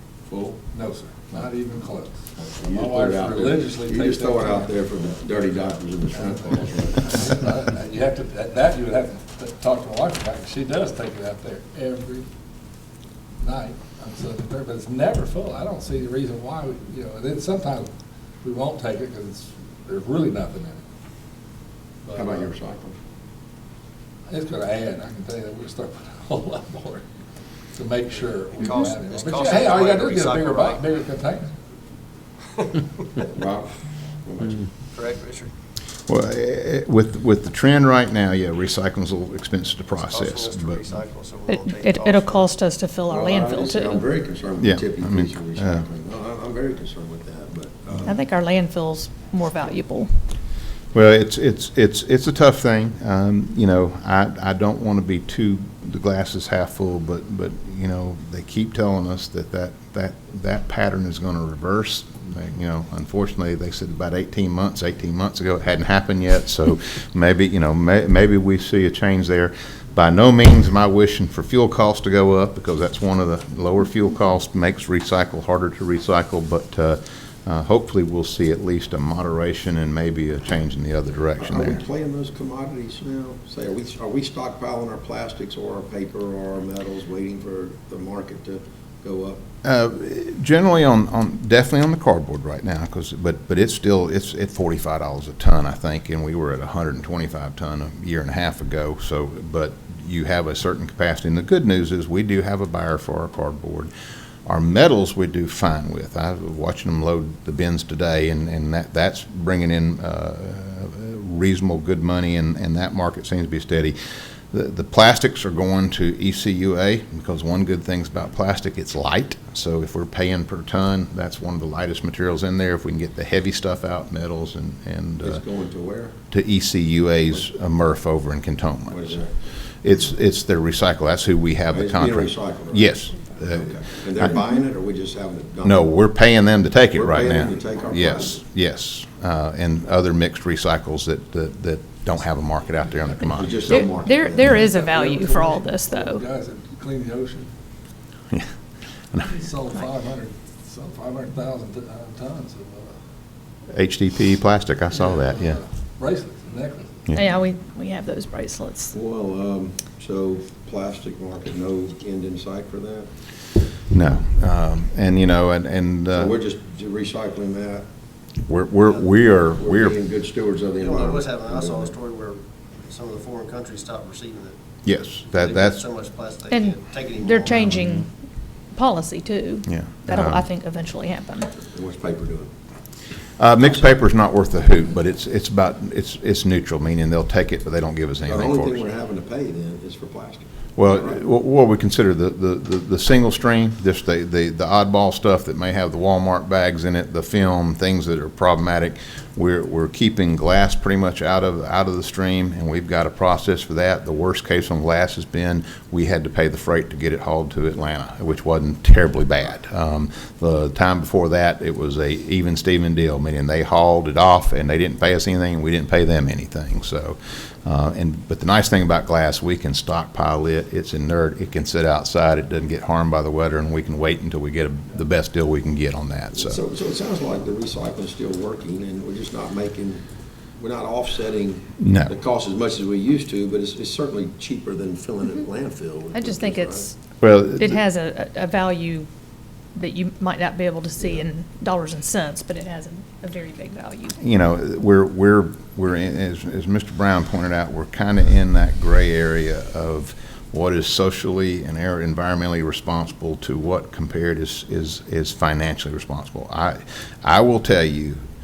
Full? No, sir, not even close. You My just throw it wife out there. religiously You takes just that throw it out can. there for the dirty doctors and the shrimp balls, Uh, You have to, that- that you would have to talk to my wife about, 'cause she does take it out there every night on Sunday, and third, but it's never full. I don't see the reason why, we- you know, and then sometimes we won't take it because there's really nothing in it. right? But, How about your uh, recycling? It's gonna add, I can tell you that, we're gonna start putting a whole lot more to make sure. we It costs- have it. it's But yeah, costing Hey, all you gotta do quite is a get a bigger recycle, box, right? bigger container. Robert? what about you? Correct, Richard? Well, eh, with, with the trend right now, yeah, recycling's a little expensive to process, It's but. costing us to recycle, so we'll take It, off. it'll cost us to fill our Well, I landfill understand. I'm too. very concerned Yeah, with tippy I mean, fees and uh, recycling. No, I- I'm very concerned with that, but. uh, I think our landfill's more valuable. Well, it's, it's, it's, it's a tough thing. Um, you know, I, I don't want to be too, the glass is half full, but, but, you know, they keep telling us that that, that, that pattern is going to reverse. They- You know, unfortunately, they said about 18 months, 18 months ago, it hadn't happened yet. So maybe, you know, may, maybe we see a change there. By no means am I wishing for fuel costs to go up because that's one of the lower fuel costs makes recycle harder to recycle. But, uh, uh, hopefully, we'll see at least a moderation and maybe a change in the other direction Are we there. playing those commodities now? Say, are we, are we stockpiling our plastics or our paper or our metals, waiting for the market to go up? Uh, Generally on, on, definitely on the cardboard right now, because, but, but it's still, it's at forty-five dollars a ton, I think, and we were at hundred and twenty-five ton a year and a half ago, so, but you have a certain capacity, and the good news is, we do have a buyer for our cardboard. Our metals, we do fine with. I was watching them load the bins today, and, and that, that's bringing in, uh, reasonable, good money, and, and that market seems to be steady. The, the plastics are going to E ECUA because one good thing's about plastic, it's light. So if we're paying per ton, that's one of the lightest materials in there. If we can get the heavy stuff out, metals and, and It's uh, going to where? to E ECUA's uh, MRF over in What is Cantonment. that? It's, it's their recycle. That's who we have the It's being contract. recycled, right? Yes. Uh, Okay. And they're buying it, or we just having it dumped? No, we're paying them to take it We're right paying now. them to take our Yes, yes. Uh, and other mixed recycles that, that, that don't have a market out there on the We commodity. just There, don't market there- it. there is a value for all this though. Guys that clean the ocean. Yeah. Sold five hundred, sold five hundred thousand uh, tons of. uh, HDPE plastic, I saw that, yeah. Bracelets and necklaces. Yeah. Yeah, we, we have those bracelets. Well, um, so plastic market, no end in sight for that? No, um, and you know, and, and, So we're uh, just recycling that? we're, we're, we are, We're we're, being good stewards of the You know, environment? what's happening, I saw a story where some of the foreign countries stopped receiving it. yes, They've that, got that's, So much plastic, they And can't take it anymore. they're changing policy too. Yeah. That'll, I Um, think, eventually happen. And What's paper doing? uh, mixed paper's not worth a hoot, but it's, it's about, it's, it's neutral, meaning they'll take it, but they don't give us The anything only for thing it. we're having to pay then is for plastic. Well, what what we consider the, the, the the single stream, just the, the the oddball stuff that may have the Walmart bags in it, the film, things that are problematic. We're, we're keeping glass pretty much out of, out of the stream, and we've got a process for that. The worst case on glass has been, we had to pay the freight to get it hauled to Atlanta, which wasn't terribly bad. Um, The time before that, it was a even Steven deal, meaning they hauled it off, and they didn't pay us anything, and we didn't pay them anything, so. Uh, And, but the nice thing about glass, we can stockpile it, it's inert, it can sit outside, it doesn't get harmed by the weather, and we can wait until we get a- the best deal we can get on that, so. So, so it sounds like the recycling's still working, and we're just not making, we're not offsetting No. the cost as much as we used to, but it's, it's certainly cheaper than filling a landfill. Mm-hmm. I just think it's, Well, it has a, a a value that you might not be able to see in dollars and cents, but it has a- a very big value. you know, we're, we're, we're, in- as, as Mr. Brown pointed out, we're kind of in that gray area of what is socially and air- environmentally responsible to what compared is, is, is financially responsible. I, I will tell you,